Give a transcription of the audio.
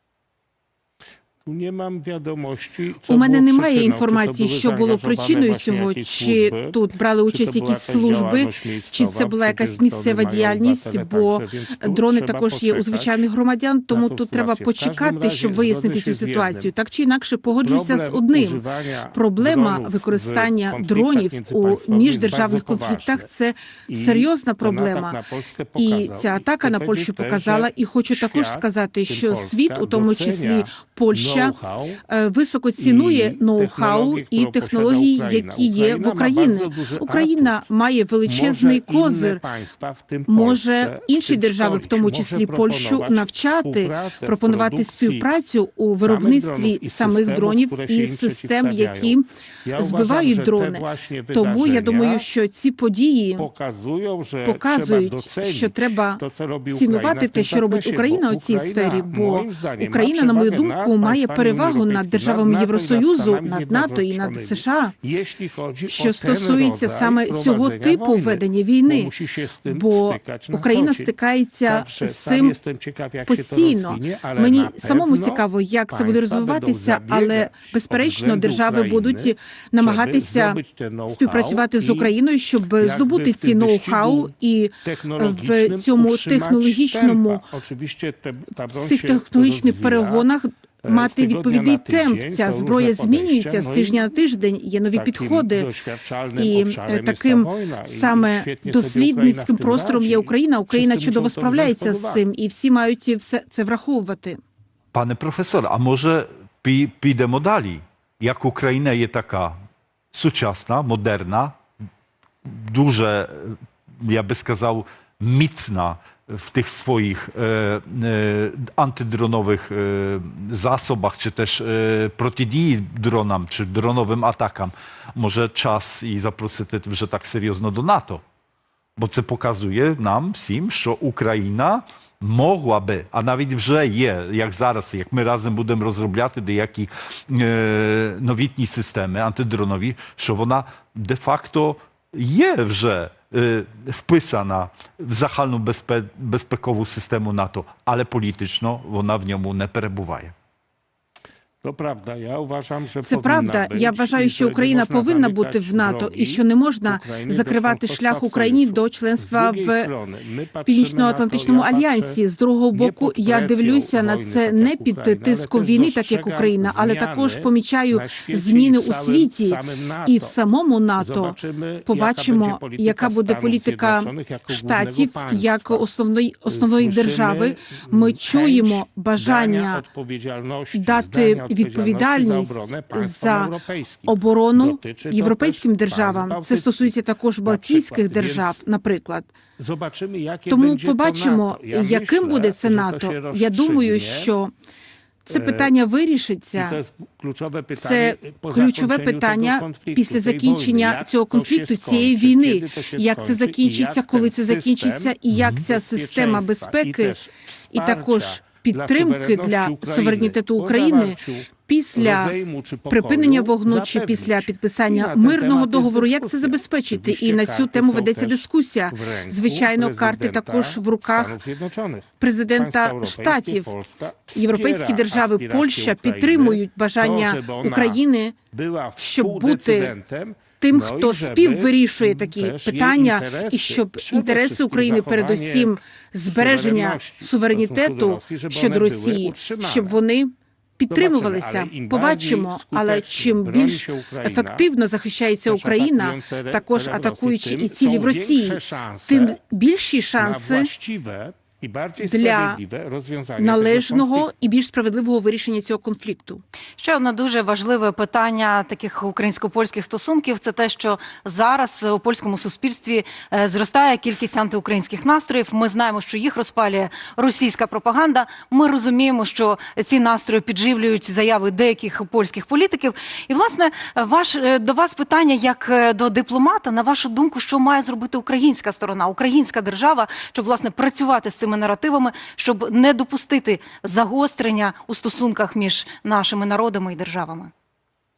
У мене немає інформації, що було причиною цього, чи тут брали участь якісь служби, чи це була якась місцева діяльність, бо дрони також є у звичайних громадян. Тому тут треба почекати, щоб вияснити цю ситуацію. Так чи інакше погоджуюся з одним. Проблема використання дронів у міждержавних конфліктах це серйозна проблема. І ця атака на Польщу показала, і хочу також сказати, що світ, у тому числі docenia Польща, е, високо цінує ноу-хау і технології, які є в Україні. Україна має має величезний козир. Може інші держави, в тому числі Польщу, навчати, пропонувати співпрацю у виробництві самих дронів і систем, які збивають дрони. Тому я думаю, що ці події показують, що треба цінувати те, що робить Україна у цій сфері. Бо Україна, на мою думку, nad має перевагу над державами Євросоюзу, над НАТО і над США. Що стосується саме цього типу ведення війни, бо Україна стикається з цим постійно. Мені самому цікаво, як це буде розвиватися, але безперечно держави будуть намагатися співпрацювати з Україною, щоб здобути ці ноу-хау і technologicznym в цьому технологічному цих технологічних перегонах мати відповідний темп. Ця зброя змінюється з тижня на тиждень. Є нові підходи. І е, таким саме дослідницьким простором є. Україна. Україна чудово справляється з цим, і всі мають все це враховувати. Profesor, a może pi- підемо далі? Як Україна є така сучасна, модерна, дуже, я би сказав, міцна w tych swoich e, e, antydronowych e, zasobach, czy też e, протидії дронам, чи дроновим атакам, може час і запросити вже так серйозно до НАТО. Бо це показує нам всім, що Україна могла би, а навіть вже є, як зараз, як ми разом будемо розробляти деякі е, новітні системи антидронові, що вона де-факто є вже е, вписана в загальну безпе, безпекову систему НАТО, але політично вона в ньому не перебуває. To prawda, ja uważam, że Це правда. Я вважаю, що Україна повинна бути в НАТО, і що не можна закривати шлях Україні до членства в Північно-Атлантичному альянсі. З другого боку, я дивлюся на це не під тиском війни, так як Україна, але також помічаю зміни у світі і в самому НАТО. Побачимо, яка буде політика штатів як основної основної держави. Ми чуємо бажання дати відповідальність за оборону європейським державам. Це стосується також Балтійських держав, наприклад. Тому побачимо, яким буде це НАТО. Я думаю, що це Е, питання вирішиться. Це ключове питання після закінчення цього конфлікту, цієї війни. Як це закінчиться, коли це закінчиться, і як ця система безпеки і також підтримки для суверенітету України після припинення вогню чи після підписання мирного договору, як це забезпечити? І на цю тему ведеться дискусія. Звичайно, карти також в руках президента штатів. Європейські держави Польща підтримують бажання України щоб бути тим, хто співвирішує такі питання, і щоб інтереси України, передусім збереження суверенітету щодо Росії, щоб вони підтримувалися. Побачимо, але чим більш ефективно захищається Україна, також атакуючи і цілі в Росії, тим більші шанси Для належного і більш справедливого вирішення цього конфлікту. Ще одне дуже важливе питання таких українсько-польських стосунків це те, що зараз у польському суспільстві е, зростає кількість антиукраїнських настроїв. Ми знаємо, що їх розпалює російська пропаганда. Ми розуміємо, що ці настрої підживлюють заяви деяких польських політиків. І власне ваш е, до вас питання як е, до дипломата. На вашу думку, що має зробити українська сторона, українська держава, щоб власне працювати з цими наративами, щоб не допустити загострення у стосунках між нашими народами і державами.